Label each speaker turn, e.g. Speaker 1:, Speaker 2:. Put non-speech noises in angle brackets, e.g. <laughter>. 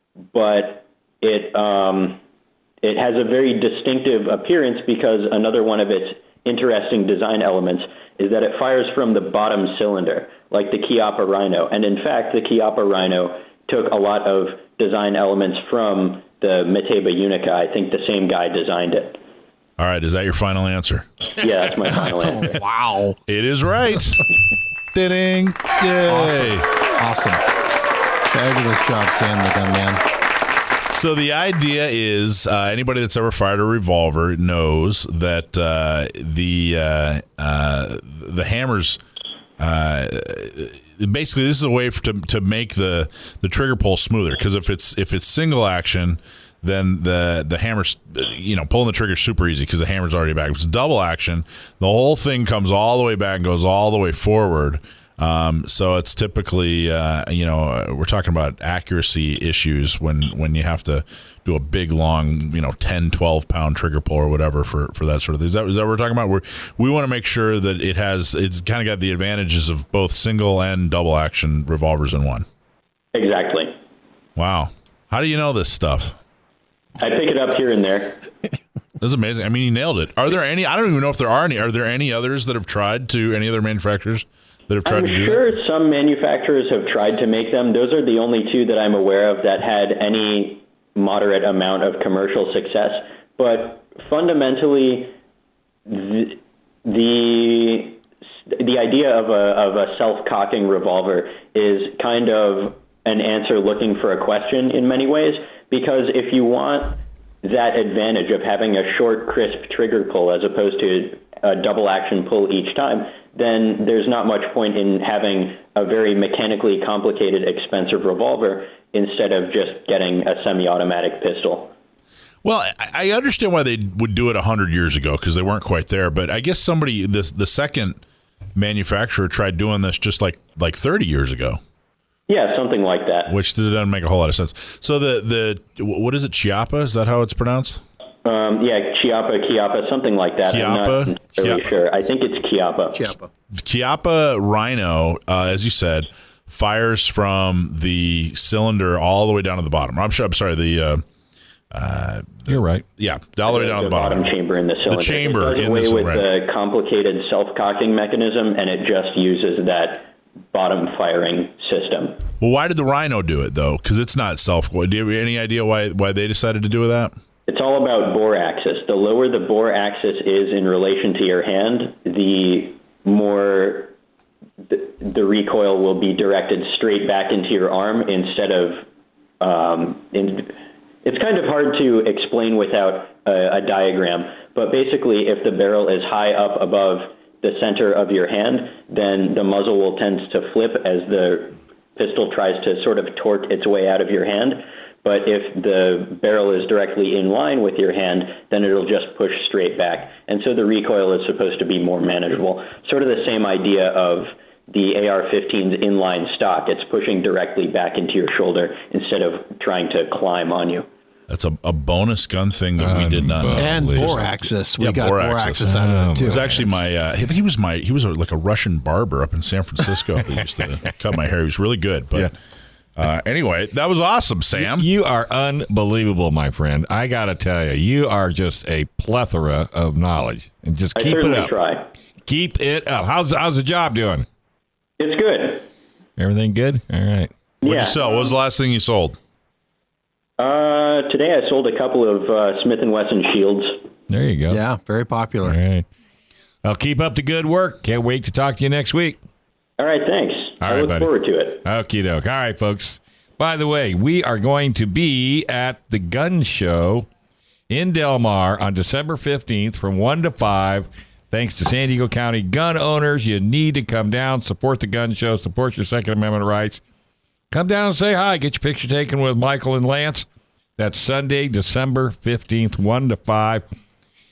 Speaker 1: but it, um, it has a very distinctive appearance because another one of its interesting design elements is that it fires from the bottom cylinder, like the Chiappa Rhino. And in fact, the Chiappa Rhino took a lot of design elements from the Meteba Unica. I think the same guy designed it.
Speaker 2: All right, is that your final answer?
Speaker 1: Yeah, that's my final answer.
Speaker 3: wow.
Speaker 2: It is right. Ding. Yay.
Speaker 3: Awesome. Fabulous job, Sam the gun man.
Speaker 2: So the idea is uh, anybody that's ever fired a revolver knows that uh, the uh, uh, the hammers. Uh, basically, this is a way for, to to make the the trigger pull smoother because if it's if it's single action, then the the hammer's you know pulling the trigger super easy because the hammer's already back. If it's double action, the whole thing comes all the way back and goes all the way forward. Um, so it's typically, uh, you know, uh, we're talking about accuracy issues when, when you have to do a big, long, you know, 10, 12 pound trigger pull or whatever for, for that sort of thing. Is that, is that what we're talking about? We're, we want to make sure that it has, it's kind of got the advantages of both single and double action revolvers in one.
Speaker 1: Exactly.
Speaker 2: Wow. How do you know this stuff?
Speaker 1: I pick it up here and there.
Speaker 2: That's amazing. I mean, you nailed it. Are there any, I don't even know if there are any, are there any others that have tried to, any other manufacturers that have tried
Speaker 1: I'm
Speaker 2: to do that?
Speaker 1: sure some manufacturers have tried to make them. Those are the only two that I'm aware of that had any moderate amount of commercial success. But fundamentally, the the, the idea of a, of a self cocking revolver is kind of an answer looking for a question in many ways, because if you want that advantage of having a short, crisp trigger pull as opposed to a double action pull each time, then there's not much point in having a very mechanically complicated, expensive revolver instead of just getting a semi automatic pistol.
Speaker 2: Well, I I understand why they would do it 100 years ago because they weren't quite there. But I guess somebody, this, the second manufacturer tried doing this just like, like 30 years ago,
Speaker 1: Yeah, something like that.
Speaker 2: which doesn't make a whole lot of sense. So the, the what is it, Chiapa? Is that how it's pronounced?
Speaker 1: Um, yeah, Chiapa, Chiapa, something like that. I'm
Speaker 2: Chiapa?
Speaker 1: not really
Speaker 2: Chiapa.
Speaker 1: sure. I think it's Chiapa.
Speaker 3: Chiappa.
Speaker 2: Chiapa Rhino, uh, as you said, fires from the cylinder all the way down to the bottom. I'm sure, I'm sorry, the, uh,
Speaker 3: You're right.
Speaker 2: yeah, all the way down to the bottom.
Speaker 1: chamber in the cylinder.
Speaker 2: chamber
Speaker 1: it does
Speaker 2: in the
Speaker 1: away with
Speaker 2: cylinder.
Speaker 1: the complicated self-cocking mechanism, and it just uses that bottom firing system.
Speaker 2: Well, why did the Rhino do it, though? Because it's not self. Do you have any idea why, why they decided to do that?
Speaker 1: It's all about bore axis. The lower the bore axis is in relation to your hand, the more the, the recoil will be directed straight back into your arm instead of. Um, in, it's kind of hard to explain without a, a diagram, but basically, if the barrel is high up above the center of your hand, then the muzzle will tend to flip as the pistol tries to sort of torque its way out of your hand. But if the barrel is directly in line with your hand, then it'll just push straight back. And so the recoil is supposed to be more manageable. Sort of the same idea of the AR 15's inline stock. It's pushing directly back into your shoulder instead of trying to climb on you.
Speaker 2: That's a, a bonus gun thing that we did not know.
Speaker 3: And
Speaker 2: Just-
Speaker 3: Boraxis. We
Speaker 2: Yeah,
Speaker 3: got
Speaker 2: Boraxis.
Speaker 3: Boraxis out of it, too.
Speaker 2: It was actually my. Uh, I think he was my. He was a, like a Russian barber up in San Francisco that used <laughs> to cut my hair. He was really good. But uh, anyway, that was awesome, Sam.
Speaker 4: You are unbelievable, my friend. I got to tell you, you are just a plethora of knowledge. And just
Speaker 1: I
Speaker 4: keep it
Speaker 1: certainly
Speaker 4: up.
Speaker 1: try.
Speaker 4: Keep it up. How's how's the job doing?
Speaker 1: It's good.
Speaker 4: Everything good? All right.
Speaker 1: yeah.
Speaker 2: What'd you sell? What was the last thing you sold?
Speaker 1: Uh, today I sold a couple of uh, Smith and Wesson shields.
Speaker 4: There you go.
Speaker 3: Yeah, very
Speaker 4: All
Speaker 3: popular.
Speaker 4: right. Well, keep up the good work. Can't wait to talk to you next week.
Speaker 1: All right, thanks.
Speaker 4: All
Speaker 1: I
Speaker 4: right,
Speaker 1: look
Speaker 4: buddy.
Speaker 1: forward to it.
Speaker 4: Okie doke. All right, folks. By the way, we are going to be at the gun show in Del Mar on December 15th from 1 to 5. Thanks to San Diego County gun owners. You need to come down, support the gun show, support your Second Amendment rights. Come down and say hi. Get your picture taken with Michael and Lance. That's Sunday, December 15th, 1 to 5.